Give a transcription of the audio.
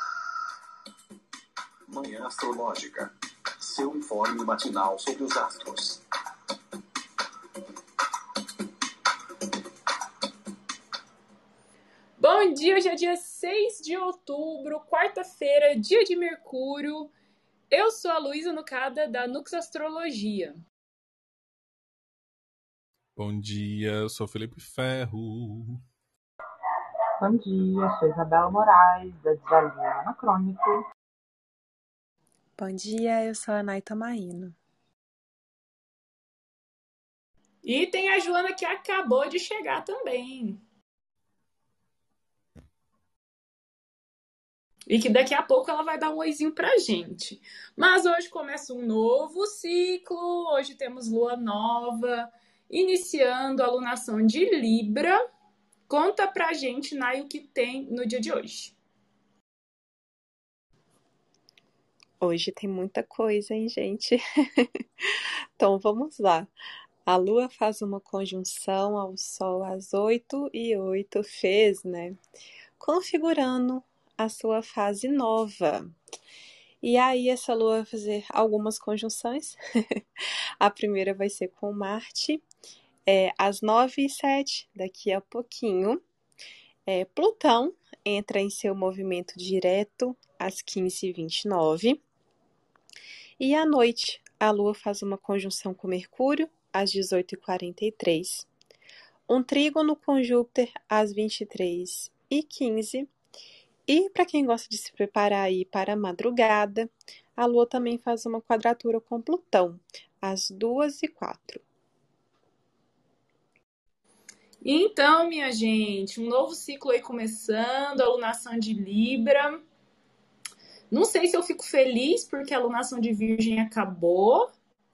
Manhã Astrológica. Seu informe matinal sobre os astros. Bom dia, hoje é dia 6 de outubro, quarta-feira, dia de Mercúrio. Eu sou a Luísa Nucada, da Nux Astrologia. Bom dia, eu sou Felipe Ferro. Bom dia, sou Isabela Moraes, da Desalina Anacrônico. Bom dia, eu sou a Naita Maíno. E tem a Joana que acabou de chegar também. E que daqui a pouco ela vai dar um oizinho pra gente. Mas hoje começa um novo ciclo. Hoje temos lua nova, iniciando a alunação de Libra. Conta pra gente, Nai, o que tem no dia de hoje. Hoje tem muita coisa, hein, gente? então vamos lá. A Lua faz uma conjunção ao Sol às 8 e 8, fez, né? Configurando a sua fase nova. E aí, essa Lua vai fazer algumas conjunções. a primeira vai ser com Marte, é, às 9 e 7, daqui a pouquinho. É, Plutão entra em seu movimento direto às 15h29. E à noite, a Lua faz uma conjunção com Mercúrio às 18h43. Um trígono com Júpiter às 23h15. E para quem gosta de se preparar aí para a madrugada, a Lua também faz uma quadratura com Plutão às 2h04. Então, minha gente, um novo ciclo aí começando, alunação de Libra. Não sei se eu fico feliz porque a alunação de Virgem acabou.